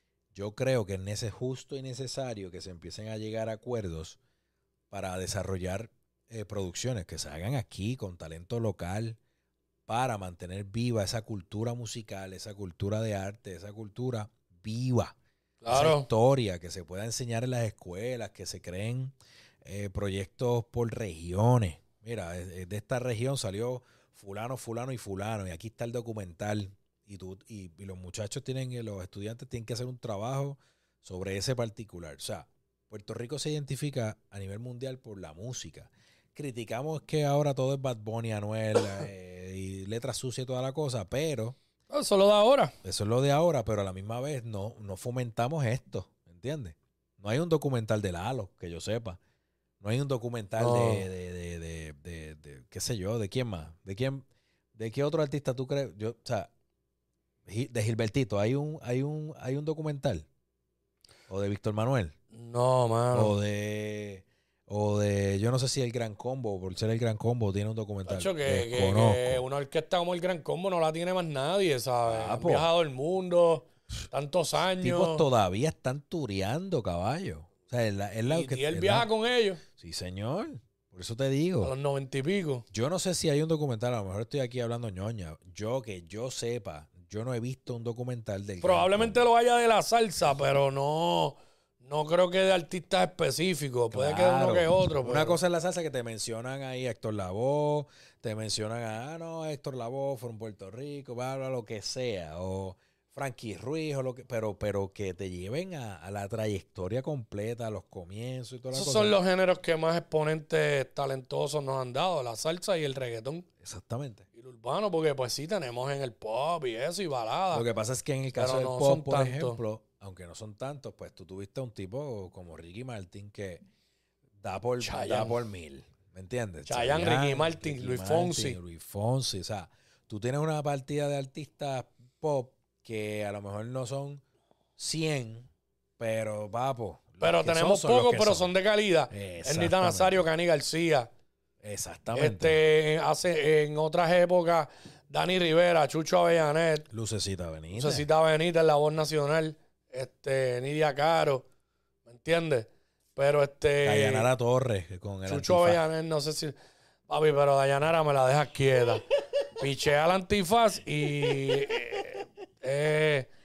yo creo que es nece- justo y necesario que se empiecen a llegar a acuerdos para desarrollar eh, producciones que se hagan aquí con talento local para mantener viva esa cultura musical, esa cultura de arte, esa cultura viva esa Claro. historia que se pueda enseñar en las escuelas, que se creen eh, proyectos por regiones. Mira, eh, eh, de esta región salió fulano, fulano y fulano, y aquí está el documental. Y, tú, y, y los muchachos tienen, eh, los estudiantes tienen que hacer un trabajo sobre ese particular. O sea, Puerto Rico se identifica a nivel mundial por la música. Criticamos que ahora todo es Bad Bunny, Anuel, eh, y letras sucias y toda la cosa, pero Ah, Solo da ahora. eso es lo de ahora, pero a la misma vez no, no fomentamos esto, ¿entiendes? No hay un documental de Lalo, que yo sepa. No hay un documental No. de, de, de, de- de- de- qué sé yo, de quién más, de quién, de qué otro artista tú crees, yo, o sea, Gi- de Gilbertito, hay un, hay un, hay un documental. O de Víctor Manuel. No, mano. O de. O de. Yo no sé si el Gran Combo, por ser el Gran Combo, tiene un documental. Tacho, que, que- Desconozco. que una orquesta como el Gran Combo no la tiene más nadie, ¿sabes? Ah, Han po. viajado el mundo tantos tipos años. todavía están tureando caballo. O sea, es la, es la y, que- y él es viaja la- con ellos Sí, señor. Por eso te a digo. los noventa y pico. Yo no sé si hay un documental, a lo mejor estoy aquí hablando ñoña. Yo que yo sepa, yo no he visto un documental del. Probablemente lo haya de la salsa, pero no, no creo que de artistas específicos. Puede que de uno Claro. que otro. Una pero- cosa es la salsa que te mencionan ahí a Héctor Lavoe, te mencionan a, ah, no, Héctor Lavoe fue un Puerto Rico, bla, bla, lo que sea, o Frankie Ruiz, o lo que, pero, pero que te lleven a, a la trayectoria completa, a los comienzos y todas las Esos cosas. son los géneros que más exponentes talentosos nos han dado, la salsa y el reggaetón. Exactamente. Y el urbano, porque pues sí tenemos en el pop y eso, y baladas. Lo que pasa es que en el caso Pero del no son pop, por tantos. ejemplo, aunque no son tantos, pues tú tuviste un tipo como Ricky Martin que da por, da Chayanne. por mil. ¿Me entiendes? Chayanne, Ricky Martin, Luis Fonsi. Luis Fonsi. O sea, tú tienes una partida de artistas pop que a lo mejor no son 100, Pero, papo. los Pero que son, tenemos los pocos, que pero son de calidad. Exactamente. Ernita Nazario, Cani García. Exactamente. Este, hace, en otras épocas, Dani Rivera, Chucho Avellanet, Lucecita Benítez. Cecita Benítez, La Voz Nacional, este, Nidia Caro, ¿me entiendes? Pero este. Dayanara Torres que con el Chucho antifaz. Avellanet, no sé si. Papi, pero Dayanara me la dejas quieta. Pichea al antifaz y. eh, eh,